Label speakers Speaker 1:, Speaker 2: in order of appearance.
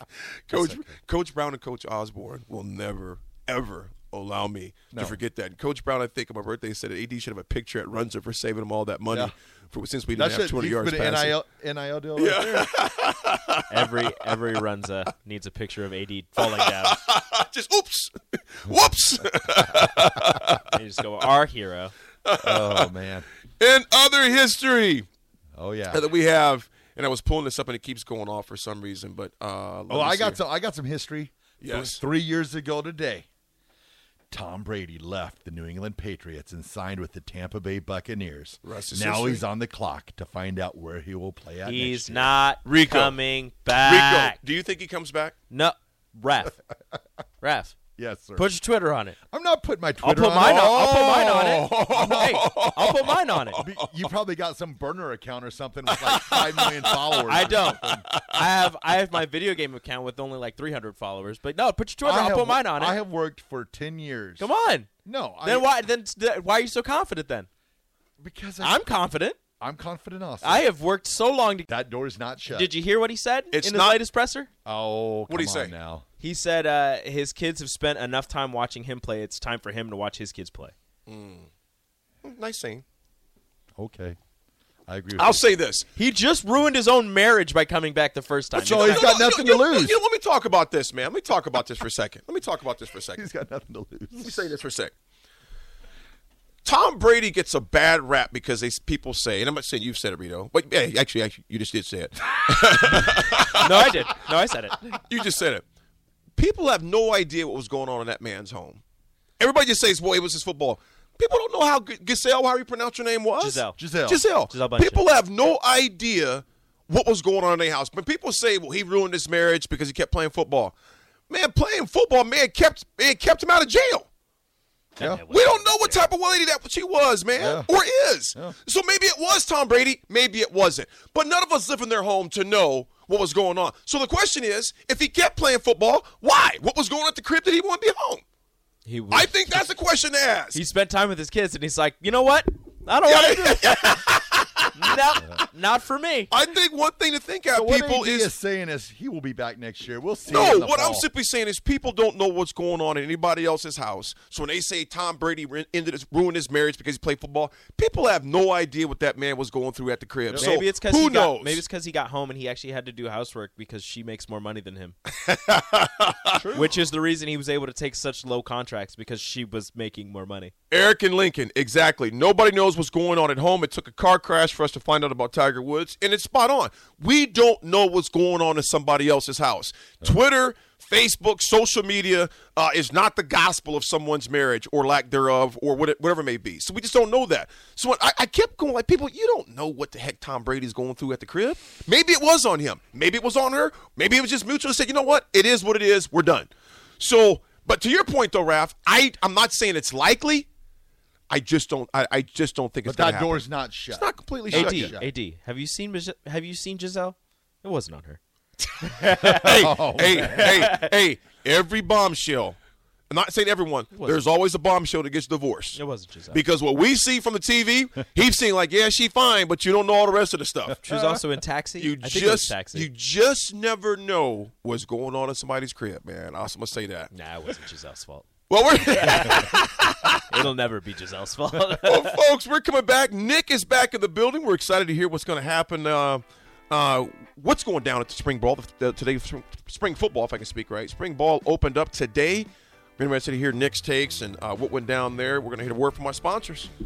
Speaker 1: Coach Coach Brown and Coach Osborne will never ever allow me to forget that. And Coach Brown, I think on my birthday said that AD should have a picture at Runza for saving him all that money
Speaker 2: Yeah.
Speaker 1: for since we didn't
Speaker 2: That's
Speaker 1: have
Speaker 2: it.
Speaker 1: 200
Speaker 2: He's
Speaker 1: yards
Speaker 2: been an
Speaker 1: passing.
Speaker 2: NIL, NIL deal. Right there.
Speaker 3: Every every Runza needs a picture of AD falling down.
Speaker 1: Just oops, whoops.
Speaker 3: They just go, our hero.
Speaker 2: Oh man.
Speaker 1: In other history.
Speaker 2: Oh yeah.
Speaker 1: that we have, and I was pulling this up and it keeps going off for some reason. But uh, let
Speaker 2: Oh,
Speaker 1: me
Speaker 2: I
Speaker 1: see
Speaker 2: got
Speaker 1: here.
Speaker 2: some. I got some history. It was
Speaker 1: Yes.
Speaker 2: three years ago today, Tom Brady left the New England Patriots and signed with the Tampa Bay Buccaneers.
Speaker 1: Rest is
Speaker 2: Now
Speaker 1: history.
Speaker 2: he's on the clock to find out where he will play at.
Speaker 3: He's
Speaker 2: next year.
Speaker 3: not
Speaker 1: Rico.
Speaker 3: coming
Speaker 1: Rico.
Speaker 3: back.
Speaker 1: Do you think he comes back?
Speaker 3: No, ref, ref.
Speaker 2: Yes, sir.
Speaker 3: Put your Twitter on it.
Speaker 2: I'm not putting my
Speaker 3: I'll
Speaker 2: Twitter
Speaker 3: put
Speaker 2: on.
Speaker 3: mine on.
Speaker 2: Oh,
Speaker 3: I'll put mine on it. I'm not- hey, I'll put mine on it.
Speaker 2: be- You probably got some burner account or something with like five million followers.
Speaker 3: I
Speaker 2: or
Speaker 3: don't.
Speaker 2: something.
Speaker 3: I have I have my video game account with only like 300 followers. But no, put your Twitter.
Speaker 2: I
Speaker 3: I'll
Speaker 2: have,
Speaker 3: put mine on it.
Speaker 2: I have worked for ten years.
Speaker 3: Come on.
Speaker 2: No, I,
Speaker 3: Then why then why are you so confident then?
Speaker 2: Because I,
Speaker 3: I'm
Speaker 2: am
Speaker 3: confident.
Speaker 2: I'm confident. Also,
Speaker 3: I have worked so long to
Speaker 2: that door's not shut.
Speaker 3: Did you hear what he said
Speaker 1: It's
Speaker 3: in his
Speaker 1: not-
Speaker 3: latest presser?
Speaker 2: Oh,
Speaker 1: What'd
Speaker 2: come
Speaker 1: he
Speaker 2: on
Speaker 1: say?
Speaker 2: now?
Speaker 3: He said uh, his kids have spent enough time watching him play. It's time for him to watch his kids play.
Speaker 2: Mm,
Speaker 1: Nice thing.
Speaker 2: Okay, I agree. With
Speaker 1: I'll
Speaker 2: you.
Speaker 1: say this.
Speaker 3: He just ruined his own marriage by coming back the first time.
Speaker 2: So Oh, he's got nothing
Speaker 1: you,
Speaker 2: to
Speaker 1: you-
Speaker 2: lose.
Speaker 1: You, let me talk about this, man. Let me talk about this for a second. Let me talk about this for a second.
Speaker 2: He's got nothing to lose.
Speaker 1: Let me say this for a sec. Tom Brady gets a bad rap because they, people say, and I'm not saying you've said it, Rito, but hey, actually, actually, you just did say it.
Speaker 3: no, I did. No, I said it.
Speaker 1: You just said it. People have no idea what was going on in that man's home. Everybody just says, "Well, it was his football." People don't know how G- Giselle, how you pronounce your name was
Speaker 3: Giselle.
Speaker 2: Giselle.
Speaker 1: Giselle.
Speaker 3: Giselle Bundchen.
Speaker 1: people have no idea what was going on in their house. But people say, "Well, he ruined his marriage because he kept playing football." Man, playing football, man kept man kept him out of jail.
Speaker 2: Yeah.
Speaker 1: We don't know what type of lady that she was, man,
Speaker 2: Yeah.
Speaker 1: or is. So maybe it was Tom Brady, maybe it wasn't. But none of us live in their home to know what was going on. So the question is, if he kept playing football, why? What was going on at the crib that he wouldn't be home?
Speaker 3: He was,
Speaker 1: I think that's the question to ask.
Speaker 3: he spent time with his kids, and he's like, you know what? I don't want to do it. no, not for me.
Speaker 1: I think one thing to think at
Speaker 2: So what
Speaker 1: people
Speaker 2: AD is,
Speaker 1: is
Speaker 2: saying is he will be back next year. We'll see. in
Speaker 1: No,
Speaker 2: the
Speaker 1: what I'm
Speaker 2: fall.
Speaker 1: simply saying is people don't know what's going on in anybody else's house. So when they say Tom Brady ru- ended his, ruined his marriage because he played football, people have no idea what that man was going through at the crib. So
Speaker 3: maybe it's because
Speaker 1: who
Speaker 3: he got,
Speaker 1: knows?
Speaker 3: maybe it's because he got home and he actually had to do housework because she makes more money than him. Which is the reason he was able to take such low contracts because she was making more money.
Speaker 1: Eric and Lincoln, exactly. Nobody knows what's going on at home. It took a car crash for us to find out about Tiger Woods, and it's spot on. We don't know what's going on in somebody else's house. Twitter, Facebook, social media uh, is not the gospel of someone's marriage or lack thereof or what, whatever it may be. So we just don't know that. So I, I kept going, like, people, you don't know what the heck Tom Brady's going through at the crib. Maybe it was on him. Maybe it was on her. Maybe it was just mutual. Said, you know what? It is what it is. We're done. So, but to your point though, Raf, I I'm not saying it's likely. I just don't. I, I just don't think it's
Speaker 2: But that
Speaker 1: gonna
Speaker 2: door's
Speaker 1: happen.
Speaker 2: not shut.
Speaker 1: It's not completely
Speaker 3: Ad,
Speaker 1: shut yet.
Speaker 3: Ad, have you seen Mis- have you seen Giselle? It wasn't on her.
Speaker 1: hey, hey, hey, hey! Every bombshell. I'm not saying everyone. There's always a bombshell that gets divorced.
Speaker 3: It wasn't Giselle.
Speaker 1: Because what we see from the TV, he's seeing like, yeah, she fine, but you don't know all the rest of the stuff.
Speaker 3: she was also in Taxi.
Speaker 1: Uh, You
Speaker 3: I think it was
Speaker 1: just
Speaker 3: Taxi.
Speaker 1: you just never know what's going on in somebody's crib, man. I'm gonna say that.
Speaker 3: nah, it wasn't Giselle's fault.
Speaker 1: Well, we're.
Speaker 3: It'll never be Giselle's fault.
Speaker 1: well, folks, we're coming back. Nick is back in the building. We're excited to hear what's going to happen. Uh, uh, what's going down at the spring ball the, today? Spring, spring football, if I can speak right. Spring ball opened up today. We're interested to hear Nick's takes and uh, what went down there. We're going to hear a word from our sponsors.